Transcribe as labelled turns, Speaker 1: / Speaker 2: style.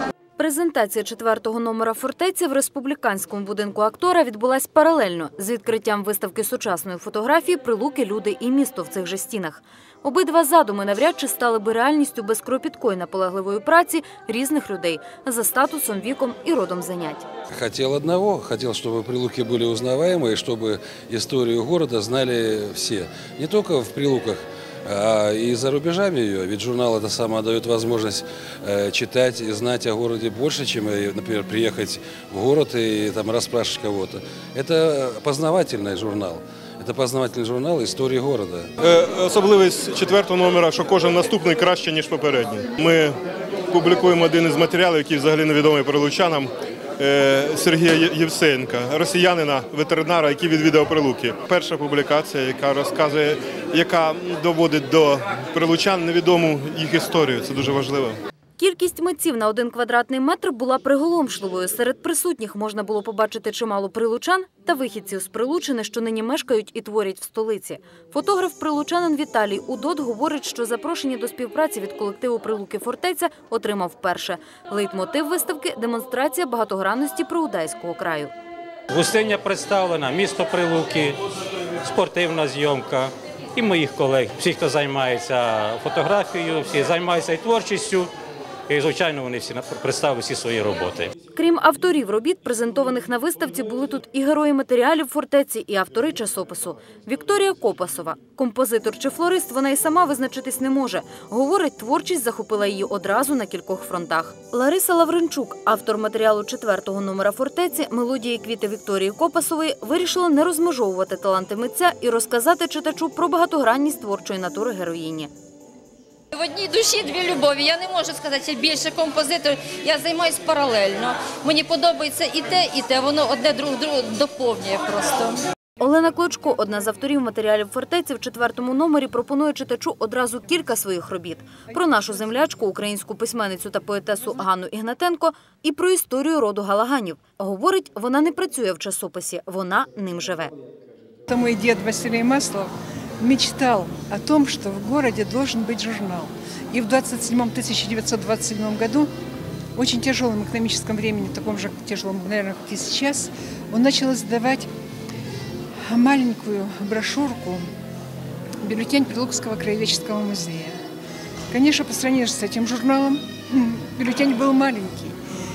Speaker 1: Презентація четвертого номера фортеці в республіканському будинку актора відбулась паралельно з відкриттям виставки сучасної фотографії Прилуки, люди і місто в цих же стінах. Обидва задуми навряд чи стали би реальністю без кропіткої наполегливої праці різних людей за статусом, віком і родом занять.
Speaker 2: Хотів одного, хотів, щоб прилуки були узнаваемы, щоб історію міста знали всі, не тільки в прилуках. І за рубежами ее. від журнал это сама дает возможность э, читать и знать о місті більше, ніж, э, наприклад, приїхати в город і там расспрашивать кого-то. Это познавательный журнал. Це познавательний журнал історії города.
Speaker 3: Э, особливість четвертого номера, що кожен наступний краще ніж попередній. Ми публікуємо один із матеріалів, який взагалі невідомий прилучанам. Сергія Євсенка, росіянина, ветеринара, який відвідав Прилуки. Перша публікація, яка розказує, яка доводить до прилучан невідому їх історію. Це дуже важливо.
Speaker 1: Кількість митців на один квадратний метр була приголомшливою. Серед присутніх можна було побачити чимало прилучан та вихідців з Прилучини, що нині мешкають і творять в столиці. Фотограф прилучанин Віталій Удот говорить, що запрошення до співпраці від колективу Прилуки Фортеця отримав вперше. Лейтмотив виставки – демонстрація багатогранності Приудайського краю.
Speaker 4: Гостиня представлена, місто Прилуки, спортивна зйомка і моїх колег. Всі, хто займається фотографією, всі займаються і творчістю. І, звичайно, вони всі представили всі свої роботи.
Speaker 1: Крім авторів робіт, презентованих на виставці, були тут і герої матеріалів фортеці, і автори часопису. Вікторія Копасова, композитор чи флорист, вона й сама визначитись не може. Говорить, творчість захопила її одразу на кількох фронтах. Лариса Лавренчук, автор матеріалу четвертого номера фортеці, мелодії квіти Вікторії Копасової, вирішила не розмежовувати таланти митця і розказати читачу про багатогранність творчої натури героїні.
Speaker 5: В одній душі дві любові. Я не можу сказати, я більше композитор. Я займаюся паралельно. Мені подобається і те, і те. Воно одне друг друга доповнює просто.
Speaker 1: Олена Клочко, одна з авторів матеріалів фортеці, в четвертому номері пропонує читачу одразу кілька своїх робіт про нашу землячку, українську письменницю та поетесу Ганну Ігнатенко і про історію роду Галаганів. Говорить, вона не працює в часописі, вона ним живе.
Speaker 6: Это мой дед Василий Маслов мечтал о том, что в городе должен быть журнал. И в 27 1927 году, очень тяжелом экономическом времени, таком же тяжелом, наверное, как и сейчас, он начал издавать маленькую брошюрку «Бюллетень Прилукского краеведческого музея». Конечно, по сравнению с этим журналом, бюллетень был маленький,